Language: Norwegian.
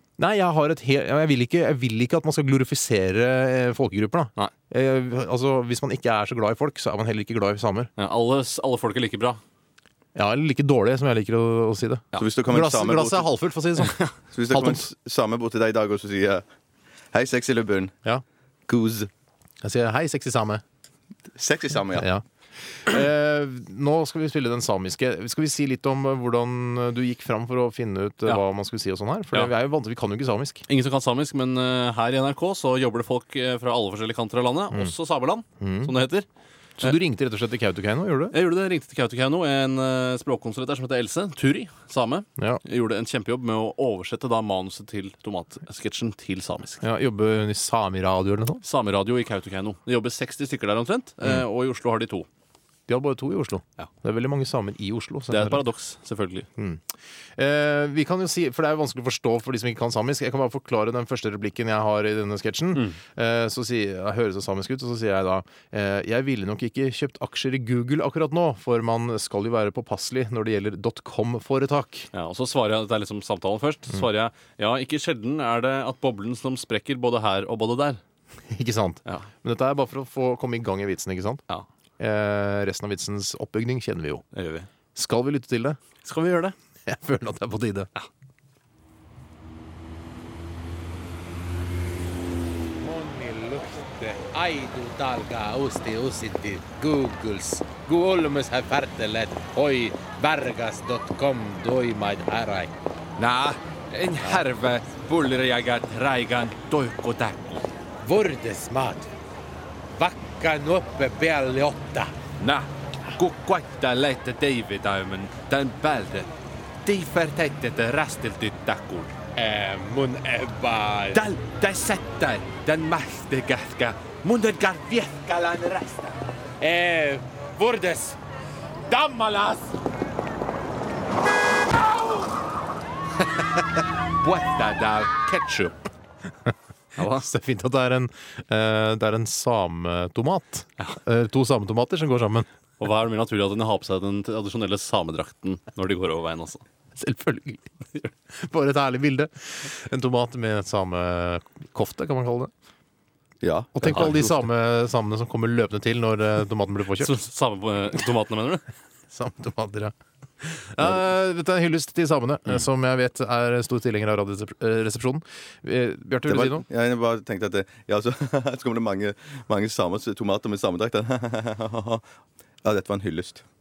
Nei, jeg, har et he- ja, jeg, vil ikke, jeg vil ikke at man skal glorifisere eh, folkegrupper. Da. Nei. Eh, altså, hvis man ikke er så glad i folk, så er man heller ikke glad i samer. Ja, Eh, alle, s- alle folk er like bra. Ja, eller like dårlig, som jeg liker å, å si det. Så hvis det kommer en Glass, same bort- glasset er halvfullt, for å si det sånn. så hvis det kommer en same bort til deg i dag og så sier jeg, Hei, sexy lubben. Ja. Goose. Jeg sier hei, sexy same. Sexy same, ja. Ja. Eh, nå skal vi spille den samiske. Skal vi si litt om eh, hvordan du gikk fram for å finne ut eh, Ja. hva man skulle si og sånn her? For Ja. det er jo vanskelig, vi kan jo ikke samisk. Ingen som kan samisk, men eh, her i NRK så jobber det folk eh, fra alle forskjellige kanter av landet. Mm. Også Sameland, som det heter. Så du ringte rett og slett til Kautokeino, gjorde du det? Jeg gjorde det, ringte til Kautokeino, en eh, språkkonsulent der som heter Else Turi, same. Ja. Jeg gjorde en kjempejobb med å oversette da manuset til tomatsketsjen til samisk. ja Jobbe i samiradio eller noe sånt? Sameradio i Kautokeino. Det jobber 60 stykker der omtrent, eh, og i Oslo har de to. De har bare to i Oslo. Ja. Det er veldig mange samer i Oslo. så Det er et paradoks, selvfølgelig. Eh, vi kan jo si, for Det er jo vanskelig å forstå for de som ikke kan samisk. Jeg kan bare forklare den første replikken jeg har i denne sketsjen. Eh, så sier, jeg høres det samisk ut, og så sier jeg da eh, Jeg ville nok ikke kjøpt aksjer i Google akkurat nå, for man skal jo være påpasselig når det gjelder .com-foretak. Ja, og så svarer jeg, Det er liksom samtalen først. Så svarer jeg ja, ikke sjelden er det at boblen som sprekker både her og både der. Ikke sant? Ja. Men dette er bare for å få komme i gang i vitsen, ikke sant? ja, Eh, resten av vitsens oppbygning kjenner vi jo. det gjør vi. Skal vi lytte til det? Skal vi gjøre det? Jeg føler at det er på tide. Monni lukte, aidu talga usti usitti, googles, guolmus hä färtelet, hoi vergas.com doimaid härai. Nää, en härve bullriagat räigän toikkotäk. Vordes maat, vakka nuoppe pealle otta. Nää, ku koittaa leitte teivitäymen tän päältä. Tiifertäitte rästilty täkun. Ää, mun ebaa. Täl, tässä tän, tän mähtikähkä. Mun enkään viehkälän rästä. Ää, vordes, dammalas! Puetta tääl ketchup. Så det er fint at det er en, eh, det er en sametomat. Eh, to sametomater som går sammen. Og hva er det mer naturlig at enn å ha på seg den tradisjonelle samedrakten når de går over veien også? Selvfølgelig. Bare et herlig bilde. En tomat med samekofte, kan man kalle det. ja. Og tenk på alle de same, samene som kommer løpende til når eh, tomaten blir Så, påkjørt. same, tomatene, mener du? Sametomater, ja. Eh, dette er en hyllest til samene, eh, som jeg vet er stor tilhenger av Radioresepsjonen. Eh, Bjarte, Det vil du var, si noe? ja, jeg bare tenkte at det- ja, så, så kommer det mange, mange samers tomater med samedrakt. Ja, dette var en hyllest.